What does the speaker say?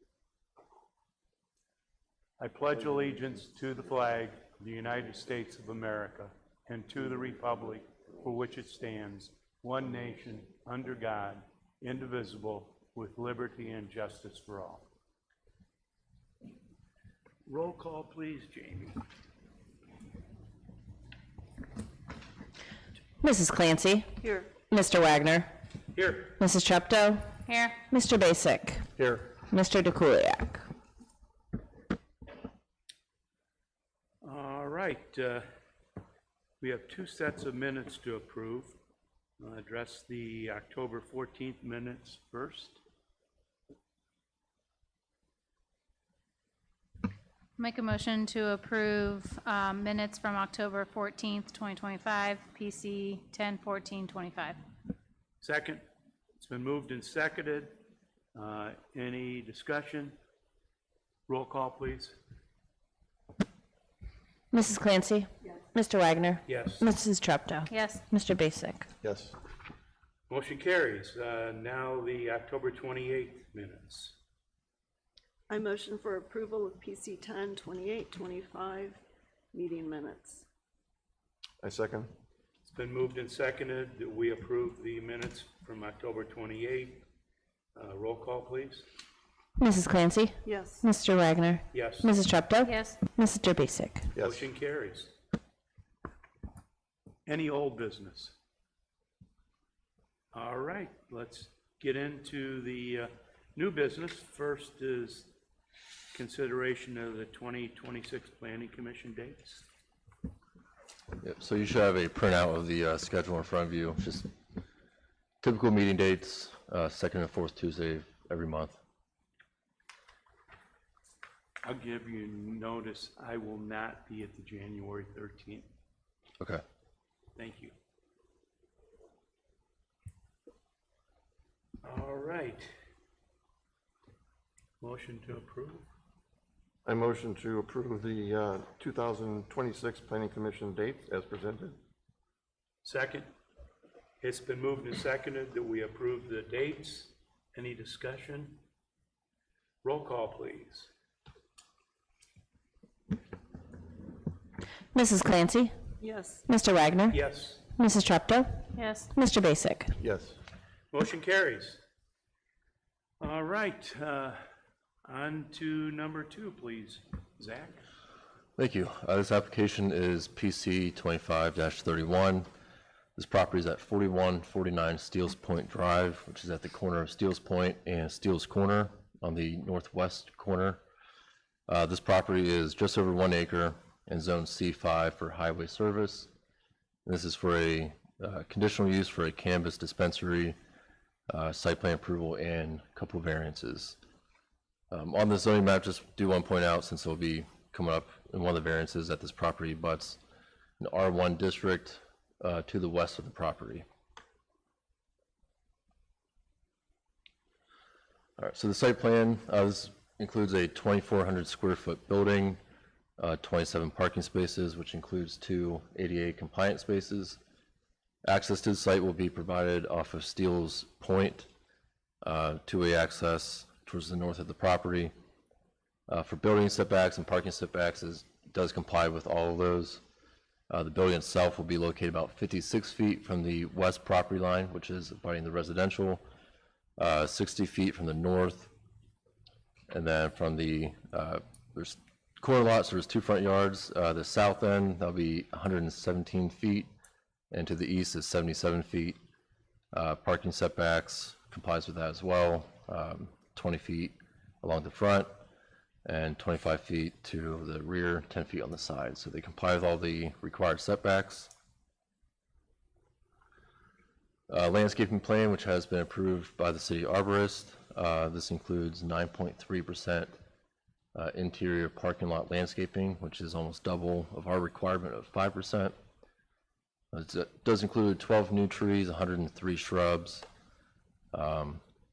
I pledge allegiance to the flag of the United States of America and to the republic for which it stands, one nation, under God, indivisible, with liberty and justice for all. Roll call, please, Jamie. Mrs. Clancy. Here. Mr. Wagner. Here. Mrs. Treptow. Here. Mr. Basic. Here. Mr. DeKuliak. All right, uh, we have two sets of minutes to approve. I'll Address the October 14th minutes first. Make a motion to approve um, minutes from October 14th, 2025, PC 101425. Second, it's been moved and seconded. Uh, Any discussion? Roll call, please. Mrs. Clancy. Mr. Wagner. Yes. Mrs. Treptow. Yes, Mr. Basic. Yes. Motion carries. Uh, Now the October 28th minutes. I motion for approval of PC ten twenty-eight twenty-five meeting minutes. I second. It's been moved and seconded that we approve the minutes from October 28th. Uh, Roll call, please. Mrs. Clancy. Yes, Mr. Wagner. Yes. Mrs. Treptow. yes, Mr. Basic. Yes. Motion carries. Any old business? All right, let's get into the uh, new business. First is consideration of the 2026 Planning Commission dates. Yep, so you should have a printout of the uh, schedule in front of you, just typical meeting dates, uh, second and fourth Tuesday of every month. I'll give you notice, I will not be at the January 13th. Okay. Thank you. All right. Motion to approve? I motion to approve the uh, 2026 Planning Commission dates as presented. Second. It's been moved and seconded that we approve the dates. Any discussion? Roll call, please. Mrs. Clancy. yes, Mr. Wagner. Yes. Mrs. Treptow. yes. Mr. Basic. Yes. Motion carries. All right, uh, on to number two, please. Zach? Thank you. Uh, This application is PC 25-31. This property is at 4149 Steels Point Drive, which is at the corner of Steels Point and Steels Corner on the northwest corner. Uh, This property is just over one acre and Zone C5 for highway service. This is for a uh, conditional use for a cannabis dispensary, uh, site plan approval, and a couple variances. Um, On the zoning map, just do want to point out, since it'll be coming up in one of the variances that this property butts an R1 district uh, to the west of the property. All right, so the site plan, uh, this includes a 2,400 square foot building, uh, 27 parking spaces, which includes two ADA compliant spaces. Access to the site will be provided off of Steeles Point, uh, two-way access towards the north of the property. Uh, For building setbacks and parking setbacks is, does comply with all of those. Uh, The building itself will be located about 56 feet from the west property line, which is abutting the residential, uh, 60 feet from the north, and then from the, uh, there's corner lots, there's two front yards. Uh, The south end, that'll be 117 feet, and to the east is 77 feet. Uh, Parking setbacks complies with that as well, um, 20 feet along the front and 25 feet to the rear, 10 feet on the side. So they comply with all the required setbacks. Uh, Landscaping plan, which has been approved by the city arborist. Uh, This includes 9.3% uh, interior parking lot landscaping, which is almost double of our requirement of 5%. It's- It does include 12 new trees, 103 shrubs. Um,